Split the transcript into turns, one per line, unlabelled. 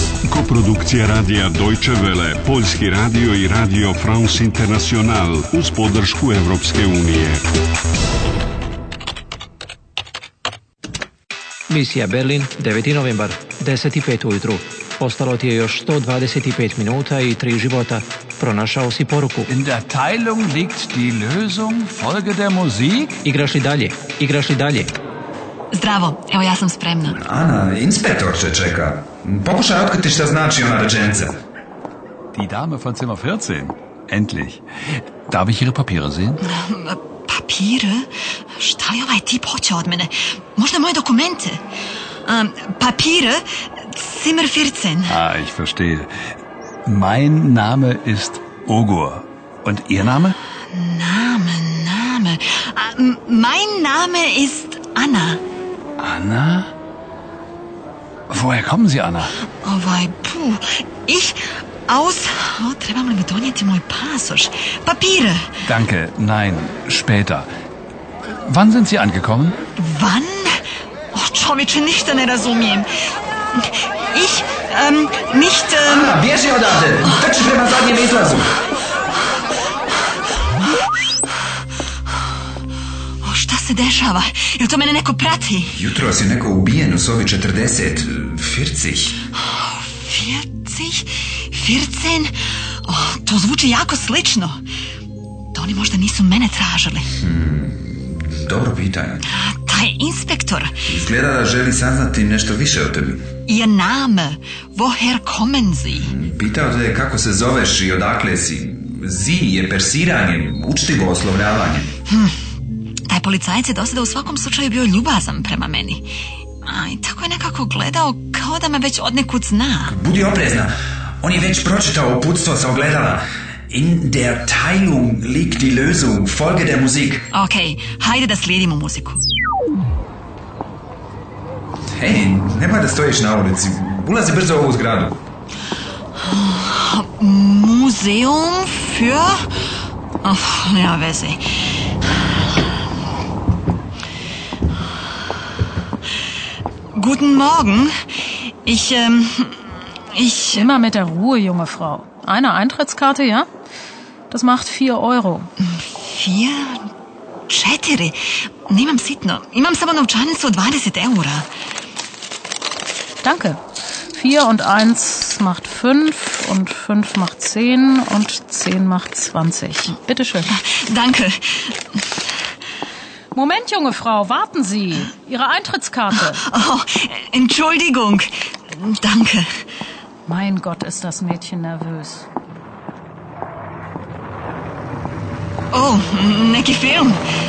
Koprodukcija radija Deutsche Welle, Poljski radio i radio France International uz podršku Europske unije.
Misija Berlin, 9. novembar, 10.05 ujutru. Ostalo ti je još 125 minuta i tri života. Pronašao si poruku.
In der Teilung liegt die Lösung. Folge der Musik.
Igraš li dalje? Igraš li dalje?
Zdravo, evo ja sam spremna.
Ana, inspektor će čeka. Pokušaj otkriti šta znači ona rečenica.
Die Dame von Zimmer 14. Endlich. Darf ich Ihre Papiere sehen?
Papire? Šta li ovaj tip hoće od mene? Možda moje dokumente? Um, papire? Zimmer 14.
Ah, ich verstehe. Mein Name ist Ogur. Und Ihr Name?
Name, Name. A, m- mein Name ist Anna.
Anna? Woher kommen Sie, Anna?
Ovaj, puh, ich aus... O, trebam li mi donijeti moj pasoš? Papire.
Danke, nein, später. Wann sind Sie angekommen?
Wann? O, čovječe, ništa ne razumijem. Ich, um, nicht... Um,
Ana, bježi odavde! Trči prema zadnjem izlazu!
o, šta se dešava? Jel to mene neko prati?
Jutro si neko ubijen u sobi 40, 40.
40? 14? O, to zvuči jako slično. Da oni možda nisu mene tražili. Pa
Dobro pitanje.
Taj inspektor
Izgleda da želi saznati nešto više o tebi.
je name. Woher kommen Sie?
Pitao te je kako se zoveš i odakle si. Zi je persiranje, učtivo oslovljavanje.
Taj policajac je do sada u svakom slučaju bio ljubazan prema meni. A i tako je nekako gledao kao da me već odnekud zna.
Budi oprezna, on je već pročitao uputstvo sa ogledala. In der Teilung liegt die Lösung, folge der Musik.
Ok, hajde da slijedimo muziku.
Hej, nemoj da stojiš na ulici, ulazi brzo u ovu zgradu.
Museum für... Oh, nema veze. Guten Morgen. Ich, ähm, ich,
Immer mit der Ruhe, junge Frau. Eine Eintrittskarte, ja? Das macht 4 Euro.
vier, četiri. Nemam sitno. Imam samo novčanicu od 20 eura.
Danke. 4 und 1 macht 5 und 5 macht 10 und 10 macht 20. Bitteschön.
Danke.
Moment, junge Frau, warten Sie. Ihre Eintrittskarte.
Oh, Entschuldigung. Danke.
Mein Gott, ist das Mädchen nervös.
Oh, neki film.